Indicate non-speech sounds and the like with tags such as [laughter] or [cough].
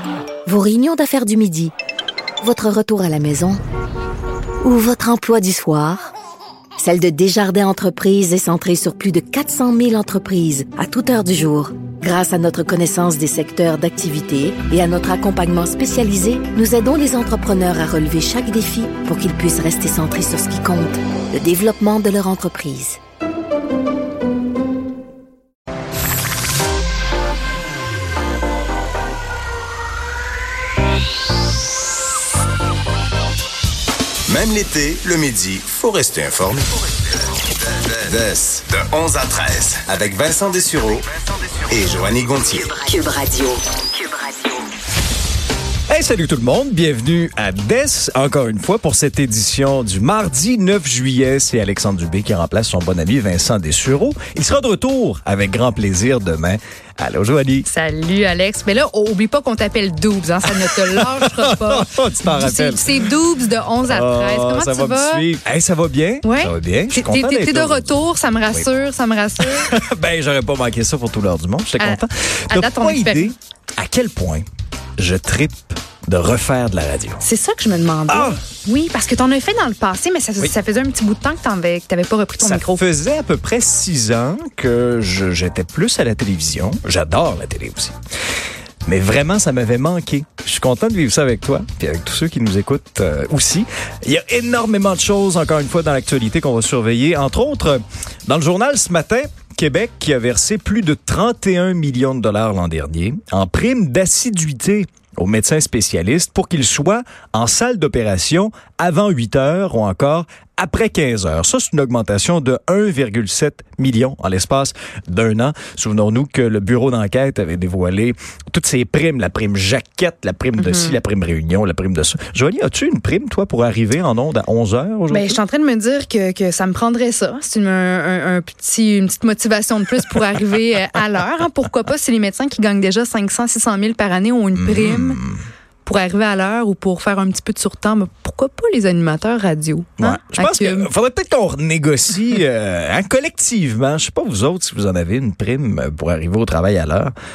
vos réunions d'affaires du midi, votre retour à la maison ou votre emploi du soir, celle de Desjardins Entreprises est centrée sur plus de 400 000 entreprises à toute heure du jour. Grâce à notre connaissance des secteurs d'activité et à notre accompagnement spécialisé, nous aidons les entrepreneurs à relever chaque défi pour qu'ils puissent rester centrés sur ce qui compte, le développement de leur entreprise. Même l'été, le midi, faut rester informé. de 11 à 13, avec Vincent Dessureau et Joanny Gontier. Cube Radio. Hey, salut tout le monde. Bienvenue à DES, encore une fois, pour cette édition du mardi 9 juillet. C'est Alexandre Dubé qui remplace son bon ami Vincent Dessureau. Il sera de retour avec grand plaisir demain. Allô, Joanie. Salut, Alex. Mais là, oublie pas qu'on t'appelle Doubs, hein, ça ne te lâchera [laughs] pas. tu t'en rappelles. C'est Doubs de 11 à 13. Comment ça tu va? vas? Me suivre. Hey, ça va bien? Ouais. Ça va bien. Je suis content T'es de retour, ça me rassure, ça me rassure. [laughs] ben, j'aurais pas manqué ça pour tout l'heure du monde. J'étais À- content. à T'as date, pas idée à quel point je tripe de refaire de la radio. C'est ça que je me demandais. Ah! Oui, parce que t'en as fait dans le passé, mais ça, Oui. ça faisait un petit bout de temps que t'avais, que t'avais pas repris ton Ça micro. faisait à peu près six ans que j'étais plus à la télévision. J'adore la télé aussi. Mais vraiment, ça m'avait manqué. Je suis content de vivre ça avec toi, puis avec tous ceux qui nous écoutent euh, aussi. Il y a énormément de choses, encore une fois, dans l'actualité qu'on va surveiller. Entre autres, dans le journal ce matin, Québec qui a versé plus de 31 millions de dollars l'an dernier en prime d'assiduité aux médecins spécialistes pour qu'ils soient en salle d'opération avant 8 heures ou encore après 15 heures. Ça, c'est une augmentation de 1,7 million en l'espace d'un an. Souvenons-nous que le bureau d'enquête avait dévoilé toutes ces primes, la prime jaquette, la prime de ci, la prime réunion, la prime de ça. Joanie, as-tu une prime, toi, pour arriver en onde à 11 heures aujourd'hui? Ben, je suis en train de me dire que, que ça me prendrait ça. C'est une, un, un petit, une petite motivation de plus pour arriver euh, à l'heure. hein. Pourquoi pas si les médecins qui gagnent déjà 500, 600 000 par année ont une prime? Pour arriver à l'heure ou pour faire un petit peu de surtemps, mais pourquoi pas les animateurs radio? hein, Ouais. Je pense qu'il faudrait peut-être qu'on négocie euh, hein, collectivement. Je sais pas vous autres si vous en avez une prime pour arriver au travail à l'heure.